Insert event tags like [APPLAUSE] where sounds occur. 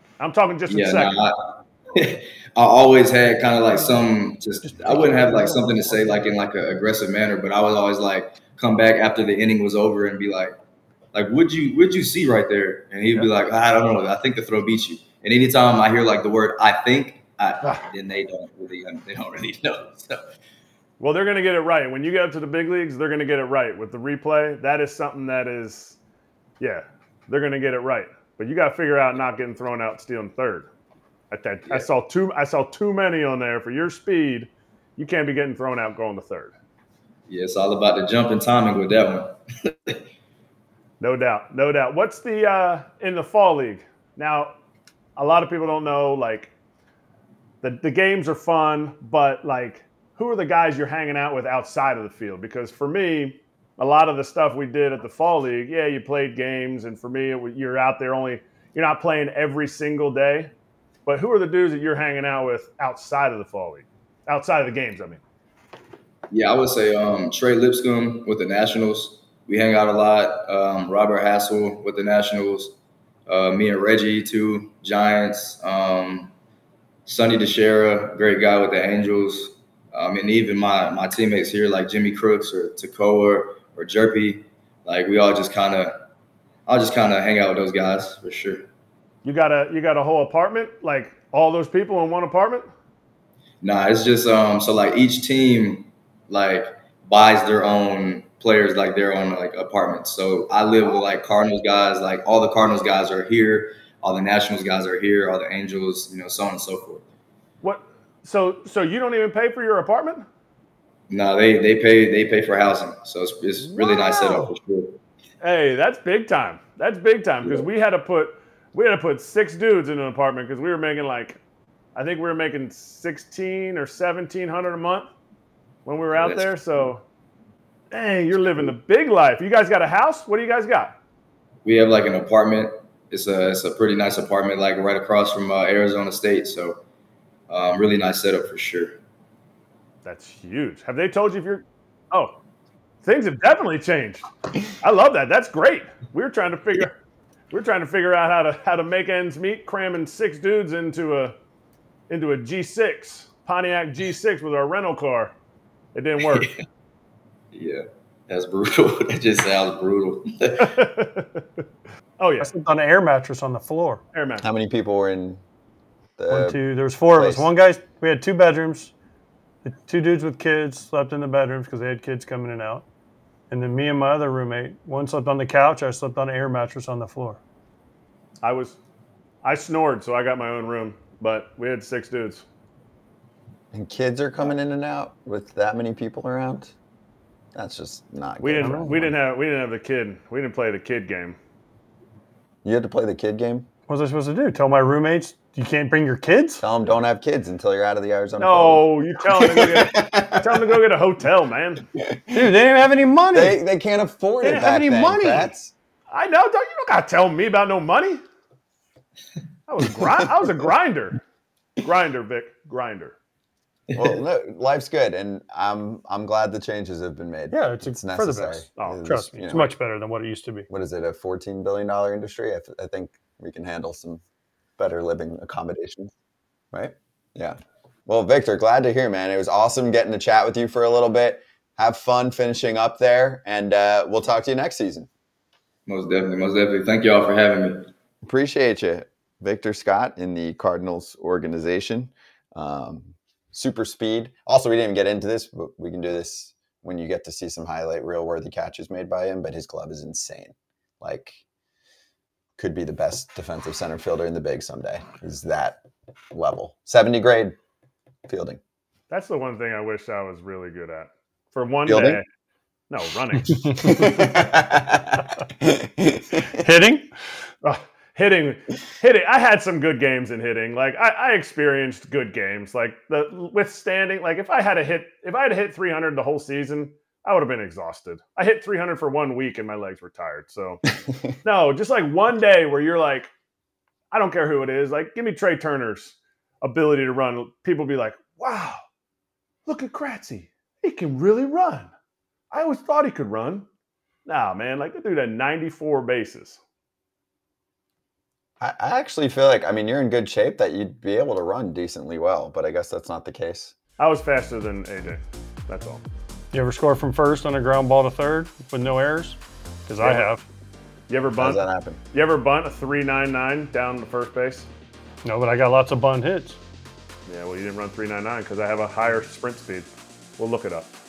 I'm talking just yeah, second. No, I, [LAUGHS] I, always had kind of like some just I wouldn't have like something to say like in like an aggressive manner, but I was always like come back after the inning was over and be like, like, would you would you see right there? And he'd be like, I don't know. I think the throw beats you. And anytime I hear like the word I think, I, ah. then they don't really they don't really [LAUGHS] know. So. Well, they're going to get it right. When you get up to the big leagues, they're going to get it right with the replay. That is something that is, yeah, they're going to get it right. But you got to figure out not getting thrown out stealing third. I, yeah. I saw too I saw too many on there for your speed. You can't be getting thrown out going to third. Yeah, it's all about the jump and timing with that one. [LAUGHS] no doubt, no doubt. What's the uh, in the fall league now? A lot of people don't know. Like the the games are fun, but like who are the guys you're hanging out with outside of the field? Because for me, a lot of the stuff we did at the fall league, yeah, you played games, and for me, it, you're out there only you're not playing every single day. But who are the dudes that you're hanging out with outside of the fall league, outside of the games? I mean. Yeah, I would say um, Trey Lipscomb with the Nationals. We hang out a lot. Um, Robert Hassell with the Nationals. Uh, me and Reggie too. Giants. Um, Sonny DiChiara, great guy with the Angels. Um, and even my my teammates here, like Jimmy Crooks or Tekoa or Jerpy, like we all just kind of, I'll just kind of hang out with those guys for sure. You got a you got a whole apartment, like all those people in one apartment? Nah, it's just um. So like each team like buys their own players like their own like apartments. So I live with like Cardinals guys, like all the Cardinals guys are here, all the Nationals guys are here, all the Angels, you know, so on and so forth. What? So so you don't even pay for your apartment? No, they they pay they pay for housing, so it's, it's really wow. nice setup for sure. Hey, that's big time. That's big time because yeah. we had to put we had to put six dudes in an apartment because we were making like I think we were making sixteen or seventeen hundred a month when we were out there. So, dang, you're living the big life. You guys got a house? What do you guys got? We have like an apartment. It's a it's a pretty nice apartment, like right across from uh, Arizona State. So, um, really nice setup for sure. That's huge. Have they told you if you're? Oh, things have definitely changed. I love that. That's great. We're trying to figure. We're trying to figure out how to how to make ends meet, cramming six dudes into a into a G6 Pontiac G6 with our rental car. It didn't work. [LAUGHS] yeah, that's brutal. [LAUGHS] that just sounds brutal. [LAUGHS] oh yeah, I slept on an air mattress on the floor. Air mattress. How many people were in? The One, uh, two. There was four place? of us. One guy. We had two bedrooms. The two dudes with kids slept in the bedrooms because they had kids coming in and out. And then me and my other roommate, one slept on the couch. I slept on an air mattress on the floor. I was, I snored, so I got my own room. But we had six dudes. And kids are coming in and out with that many people around. That's just not. We didn't. We didn't have. We didn't have the kid. We didn't play the kid game. You had to play the kid game. What was I supposed to do? Tell my roommates you can't bring your kids? Tell them don't have kids until you're out of the Arizona. No, you tell them to go get. [LAUGHS] tell them to go get a hotel, man. Dude, they didn't have any money. They, they can't afford they it. They didn't have any then, money. That's... I know. Don't you don't gotta tell me about no money. I was grind. I was a grinder. Grinder, Vic. Grinder well, no, life's good, and I'm I'm glad the changes have been made. Yeah, it's, it's necessary. For the best. Oh, it's, trust me, it's know, much better than what it used to be. What is it? A 14 billion dollar industry? I, th- I think we can handle some better living accommodations, right? Yeah. Well, Victor, glad to hear, man. It was awesome getting to chat with you for a little bit. Have fun finishing up there, and uh, we'll talk to you next season. Most definitely, most definitely. Thank you all for having me. Appreciate you, Victor Scott in the Cardinals organization. Um, super speed. Also, we didn't even get into this, but we can do this when you get to see some highlight real worthy catches made by him. But his glove is insane. Like could be the best defensive center fielder in the big someday. Is that level. 70 grade fielding. That's the one thing I wish I was really good at. For one Fielding? day. No, running. [LAUGHS] [LAUGHS] Hitting? Uh, hitting, hitting. I had some good games in hitting. Like I, I experienced good games. Like the withstanding. Like if I had a hit, if I had to hit 300 the whole season, I would have been exhausted. I hit 300 for one week and my legs were tired. So [LAUGHS] no, just like one day where you're like, I don't care who it is. Like give me Trea Turner's ability to run. People be like, wow, look at Kratzy. He can really run. I always thought he could run. Nah, man, like the dude had 94 bases. I, I actually feel like, I mean, you're in good shape that you'd be able to run decently well, but I guess that's not the case. I was faster than AJ. That's all. You ever score from first on a ground ball to third with no errors? Because I Yeah. have. You ever How bunt? does that happen? You ever bunt a three nine nine down the first base? No, but I got lots of bunt hits. Yeah, well, you didn't run three nine nine because I have a higher sprint speed. We'll look it up.